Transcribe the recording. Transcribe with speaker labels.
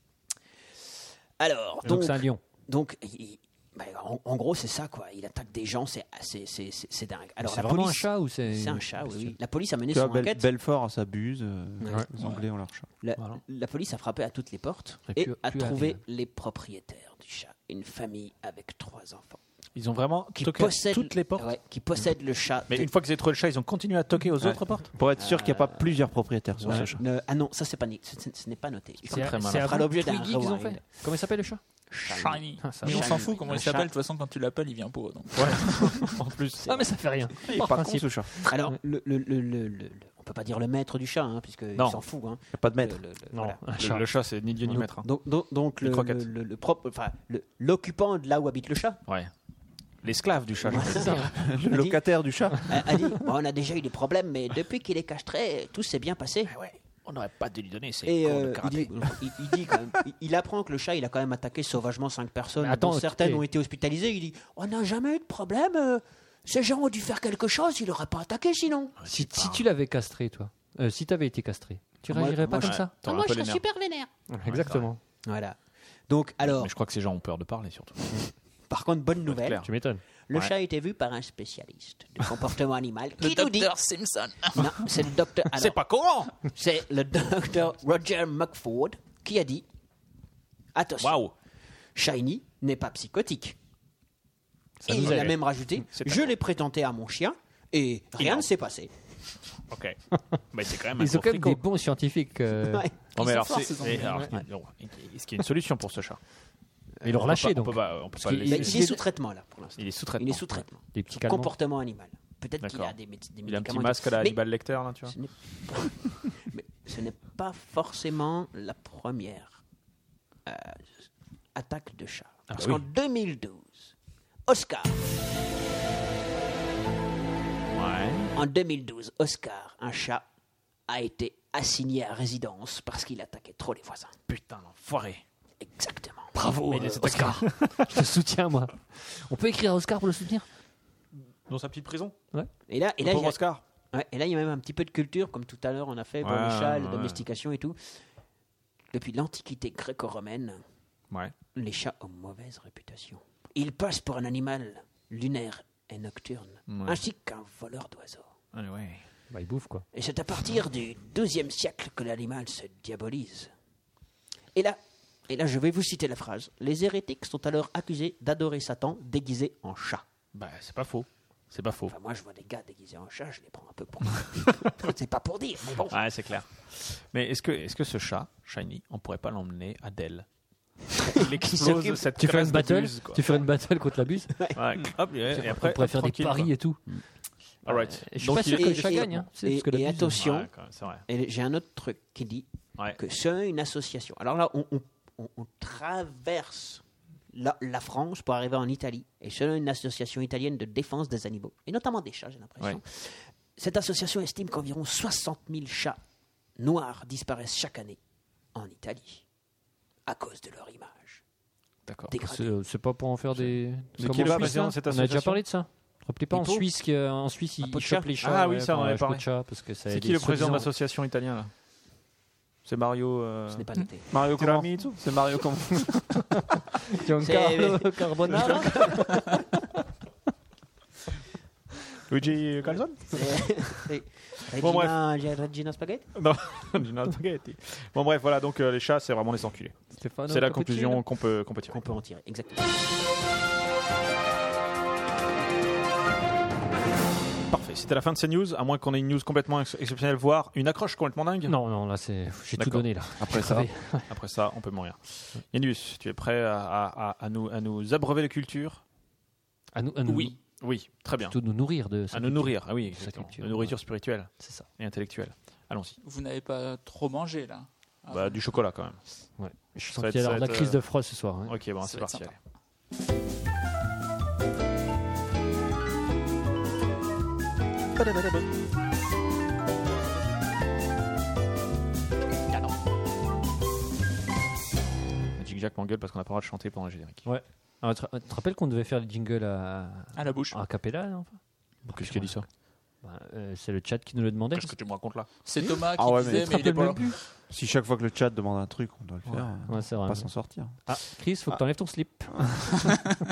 Speaker 1: Alors,
Speaker 2: Donc
Speaker 1: donc,
Speaker 2: c'est un lion.
Speaker 1: donc, il- il- bah, en, en gros, c'est ça, quoi. Il attaque des gens, c'est c'est- c'est- c'est- c'est dingue. Alors,
Speaker 2: C'est
Speaker 1: la
Speaker 2: vraiment
Speaker 1: police,
Speaker 2: un chat ou c'est.
Speaker 1: C'est un chat, oui, oui. La police a mené
Speaker 3: Tu vois,
Speaker 1: son
Speaker 3: Bel-
Speaker 1: enquête.
Speaker 3: Belfort s'abuse. euh,
Speaker 1: Ouais.
Speaker 3: Les Anglais ont leur chat.
Speaker 1: La,
Speaker 2: Voilà.
Speaker 1: la police a frappé à toutes les portes
Speaker 2: Et
Speaker 1: et,
Speaker 2: plus-
Speaker 1: a
Speaker 2: plus
Speaker 1: trouvé
Speaker 2: agréable.
Speaker 1: les propriétaires du chat. Une famille avec trois enfants.
Speaker 4: Ils ont vraiment
Speaker 1: Qui
Speaker 4: toqué à
Speaker 1: possède-
Speaker 4: toutes les portes.
Speaker 1: ouais, qui possède le chat.
Speaker 4: Mais
Speaker 1: de-
Speaker 4: une fois qu'ils ont trouvé le chat, ils ont continué à toquer aux
Speaker 3: Ouais.
Speaker 4: autres portes.
Speaker 3: Pour être sûr qu'il n'y a pas plusieurs propriétaires sur
Speaker 1: Ouais.
Speaker 3: ce chat.
Speaker 1: Ne- ah non, ça, c'est pas, ni- ce, ce- ce n'est pas noté.
Speaker 4: sont très malins.
Speaker 2: c'est
Speaker 1: Ça fera l'objet d'un
Speaker 2: Twiggy qu'ils ont
Speaker 1: rewind.
Speaker 2: fait. Comment il s'appelle le chat
Speaker 5: Shiny.
Speaker 2: Ah, ça
Speaker 5: Mais on
Speaker 1: change.
Speaker 5: s'en fout comment
Speaker 1: Un
Speaker 5: il
Speaker 1: chat.
Speaker 5: s'appelle. De toute façon, quand tu l'appelles, il vient pour eux. donc.
Speaker 4: En plus.
Speaker 2: Ah mais ça fait rien.
Speaker 3: Il
Speaker 2: Par
Speaker 3: est pas con
Speaker 2: principe.
Speaker 3: ce chat.
Speaker 1: Alors, le, le- le- le- le- on peut pas dire le maître du chat, hein, puisqu'il
Speaker 4: Non.
Speaker 1: s'en fout. Hein.
Speaker 3: Il n'y a pas de maître.
Speaker 1: Le- le- le-
Speaker 2: Non,
Speaker 1: voilà.
Speaker 2: un
Speaker 4: Le,
Speaker 2: chat.
Speaker 4: Euh, le chat, c'est ni Dieu ni maître. hein.
Speaker 1: Donc, donc, donc
Speaker 4: Les
Speaker 1: le,
Speaker 4: croquettes.
Speaker 1: le- le propre, enfin, le- l'occupant de là où habite le chat
Speaker 4: Ouais. L'esclave du chat. je veux dire.
Speaker 3: Le locataire du chat.
Speaker 1: a, a dit Bon, on a déjà eu des problèmes, mais depuis qu'il est cachetré, tout s'est bien passé.
Speaker 4: On n'aurait pas dû lui donner. C'est
Speaker 1: Et
Speaker 4: con de
Speaker 1: euh, il,
Speaker 4: karaté.
Speaker 1: dit, il- il dit quand même- il- il apprend que le chat, il a quand même attaqué sauvagement cinq personnes.
Speaker 2: Mais attends,
Speaker 1: dont certaines
Speaker 2: et-
Speaker 1: ont été hospitalisées. Il dit On n'a jamais eu de problème. euh, Ces gens ont dû faire quelque chose. Ils l'auraient pas attaqué sinon.
Speaker 2: Si, si tu l'avais castré, toi, euh, si t'avais été castré, tu
Speaker 1: Moi-
Speaker 2: réagirais
Speaker 1: moi,
Speaker 2: pas comme
Speaker 4: Ah, je-
Speaker 2: ça
Speaker 4: T'aurais un peu les nerfs.
Speaker 2: Exactement.
Speaker 1: Voilà. Donc alors,
Speaker 4: Mais je crois que ces gens ont peur de parler surtout.
Speaker 1: Par contre, bonne nouvelle,
Speaker 4: clair.
Speaker 2: Tu m'étonnes.
Speaker 1: le
Speaker 4: Ouais.
Speaker 1: chat a été vu par un spécialiste du comportement animal qui
Speaker 5: Le
Speaker 1: nous dit...
Speaker 5: docteur Simpson.
Speaker 1: Non, c'est le docteur... alors,
Speaker 4: pas courant
Speaker 1: C'est le docteur Roger Mugford qui a dit Attention,
Speaker 4: Waouh
Speaker 1: Shiny n'est pas psychotique.
Speaker 2: Ça
Speaker 1: Et
Speaker 2: nous
Speaker 1: il a
Speaker 2: allait.
Speaker 1: même rajouté
Speaker 4: C'est
Speaker 1: Je l'ai présenté à mon chien et rien
Speaker 4: a-
Speaker 1: ne s'est passé.
Speaker 4: Ok. Mais c'est quand même un
Speaker 2: Ils sont
Speaker 4: gros
Speaker 2: quand même
Speaker 4: fricot.
Speaker 2: des bons scientifiques. euh,
Speaker 1: Ouais.
Speaker 5: Ils
Speaker 4: Non, mais
Speaker 5: sont
Speaker 4: alors,
Speaker 5: forts,
Speaker 4: c'est-
Speaker 5: ces
Speaker 4: mais
Speaker 5: Anglais.
Speaker 4: alors,
Speaker 2: Ouais.
Speaker 4: non, est-ce qu'il y a une solution pour ce chat
Speaker 2: Ils l'ont
Speaker 4: On peut
Speaker 2: relâché
Speaker 4: pas- on
Speaker 2: donc.
Speaker 4: peut pas- on peut pas
Speaker 2: qu'il-
Speaker 4: le
Speaker 1: Bah,
Speaker 4: laisser.
Speaker 1: il est sous traitement là pour l'instant.
Speaker 4: Il est sous traitement.
Speaker 1: Il est sous traitement.
Speaker 2: Des petits calmants.
Speaker 1: Comportement animal. Peut-être qu'il
Speaker 4: D'accord.
Speaker 1: a des, mé- des
Speaker 4: Il a un petit
Speaker 1: médicaments.
Speaker 4: masque à la
Speaker 1: Mais-
Speaker 4: Hannibal Lecter, là, tu vois.
Speaker 1: Ce n'est pas, mais ce n'est pas forcément la première euh, attaque de chat.
Speaker 4: Ah
Speaker 1: Parce qu'en 2012, Oscar. En 2012, Oscar, un chat, a été assigné à résidence parce qu'il attaquait trop les voisins.
Speaker 4: Putain, l'enfoiré.
Speaker 1: Exactement.
Speaker 2: Bravo, euh, Oscar. Je te soutiens moi. On peut écrire à Oscar pour le soutenir
Speaker 4: Dans sa petite prison
Speaker 1: Et là, et là,
Speaker 4: Le
Speaker 1: il y
Speaker 4: pauvre
Speaker 1: a-
Speaker 4: Oscar.
Speaker 1: Ouais, et là, il y a même un petit peu de culture, comme tout à l'heure, on a fait pour
Speaker 4: Ouais,
Speaker 1: les chats, la
Speaker 4: ouais.
Speaker 1: domestication et tout. Depuis l'Antiquité gréco-romaine,
Speaker 4: Ouais.
Speaker 1: les chats ont mauvaise réputation. Ils passent pour un animal lunaire et nocturne,
Speaker 4: Ouais.
Speaker 1: ainsi qu'un voleur d'oiseaux.
Speaker 4: Ah, ouais.
Speaker 2: Bah il bouffe quoi.
Speaker 1: Et c'est à partir du XIIe siècle que l'animal se diabolise. Et là, et là, je vais vous citer la phrase. Les hérétiques sont alors accusés d'adorer Satan déguisé en chat.
Speaker 4: Bah, c'est pas faux. C'est pas faux.
Speaker 1: Enfin, moi, je vois des gars déguisés en chat, je les prends un peu pour... c'est pas pour dire, mais bon.
Speaker 4: Ouais, c'est clair. Mais est-ce que, est que ce chat, Shiny, on pourrait pas l'emmener à Dell Il explose cette
Speaker 2: Tu fais
Speaker 4: crème
Speaker 2: une
Speaker 4: de
Speaker 2: battle
Speaker 4: buse, quoi.
Speaker 2: Tu fais une battle contre la buse
Speaker 4: Ouais, hop, et, et après,
Speaker 2: On pourrait faire des
Speaker 4: tranquille,
Speaker 2: paris et tout.
Speaker 4: quoi. All right.
Speaker 2: Et je suis
Speaker 4: Donc,
Speaker 2: pas
Speaker 4: il-
Speaker 2: sûr que
Speaker 1: et-
Speaker 2: le chat
Speaker 1: et-
Speaker 2: gagne. hein. C'est
Speaker 1: et-
Speaker 2: parce que la
Speaker 1: et
Speaker 2: buse-
Speaker 1: attention,
Speaker 4: Ouais, quand même, c'est vrai.
Speaker 1: Et j'ai un autre truc qui dit
Speaker 4: Ouais.
Speaker 1: que c'est une association. Alors là, on, on- on- on traverse la, la France pour arriver en Italie. Et c'est une association italienne de défense des animaux, et notamment des chats, j'ai l'impression. Cette association estime qu'environ 60 000 chats noirs disparaissent chaque année en Italie à cause de leur image.
Speaker 4: D'accord.
Speaker 1: Dégradée.
Speaker 2: Bah, C'est- C'est pas pour en faire des.
Speaker 4: Mais
Speaker 2: comme
Speaker 4: qui
Speaker 2: en
Speaker 4: va
Speaker 2: Suisse,
Speaker 4: passer dans
Speaker 2: là
Speaker 4: cette
Speaker 2: On a déjà
Speaker 4: association
Speaker 2: parlé de ça. Rappelez pas en
Speaker 1: Hippo
Speaker 2: Suisse, qu'il y a- en Suisse
Speaker 1: Un
Speaker 2: ils
Speaker 1: pot de
Speaker 2: ils
Speaker 1: chat.
Speaker 2: chopent les chats.
Speaker 4: Ah oui,
Speaker 2: ouais,
Speaker 4: ça, on
Speaker 2: pour
Speaker 4: en
Speaker 2: un
Speaker 4: avait
Speaker 2: pot de
Speaker 4: parlé.
Speaker 2: chat, parce que ça a
Speaker 4: C'est
Speaker 2: des
Speaker 4: qui le président de
Speaker 2: soi-disant-
Speaker 4: l'association italienne là C'est Mario. euh,
Speaker 1: Ce n'est pas noté.
Speaker 4: Mario comment C'est Mario comment
Speaker 2: Giancarlo euh, Carbonara
Speaker 4: Luigi Calzone
Speaker 1: C'est-
Speaker 4: Bon, bref.
Speaker 1: Regina, Regina Spaghetti
Speaker 4: Gino Spaghetti. Bon, bref, voilà, donc euh, les chats, c'est vraiment les enculés.
Speaker 2: Stefano
Speaker 4: c'est la
Speaker 2: Cappuccino.
Speaker 4: conclusion euh, qu'on peut, qu'on peut tirer.
Speaker 1: qu'on peut en tirer. Exactement.
Speaker 4: Parfait, c'était la fin de ces news, à moins qu'on ait une news complètement ex- exceptionnelle, voire une accroche complètement dingue.
Speaker 2: Non, non, là c'est. J'ai tout
Speaker 4: D'accord.
Speaker 2: donné là.
Speaker 3: Après ça,
Speaker 2: Travail.
Speaker 4: Après ça, on peut mourir. Yanus, tu es prêt à, à- à- à nous, à nous abreuver de culture
Speaker 2: À nous, à nous,
Speaker 4: Oui, très bien.
Speaker 2: Tout nous nourrir de.
Speaker 4: À nous nourrir, ah oui,
Speaker 2: Sa
Speaker 4: exactement.
Speaker 2: culture,
Speaker 4: de nourriture spirituelle
Speaker 2: C'est ça.
Speaker 4: et intellectuelle. Allons-y.
Speaker 5: Vous n'avez pas trop mangé là. Ah,
Speaker 4: Bah, du chocolat quand même.
Speaker 2: Je
Speaker 4: va
Speaker 2: sens
Speaker 4: être-
Speaker 2: qu'il y a
Speaker 4: ça va
Speaker 2: alors la
Speaker 4: être,
Speaker 2: crise
Speaker 4: euh,
Speaker 2: de froid ce soir. hein.
Speaker 4: Ok, bon,
Speaker 5: Ça
Speaker 4: c'est
Speaker 5: va être
Speaker 4: parti.
Speaker 5: sympa.
Speaker 4: allez. Magic Jack m'engueule parce qu'on n'a pas le droit de chanter pendant le générique.
Speaker 2: Ah, tu tu te rappelles qu'on devait faire les jingles à,
Speaker 5: À la bouche.
Speaker 2: à cappella non
Speaker 4: Qu'est-ce qui a dit ça
Speaker 2: Bah, euh, C'est le chat qui nous le demandait.
Speaker 4: Qu'est-ce que tu me racontes là
Speaker 5: C'est Thomas qui
Speaker 3: Ah ouais, mais
Speaker 5: disait,
Speaker 3: tu te
Speaker 5: mais il est pas là.
Speaker 3: si chaque fois que le chat demande un truc, on doit le
Speaker 4: Ouais.
Speaker 3: faire, on
Speaker 2: Ouais, c'est
Speaker 3: va
Speaker 2: vrai.
Speaker 3: pas s'en sortir.
Speaker 2: Ah, Chris, faut que t'enlèves ton slip.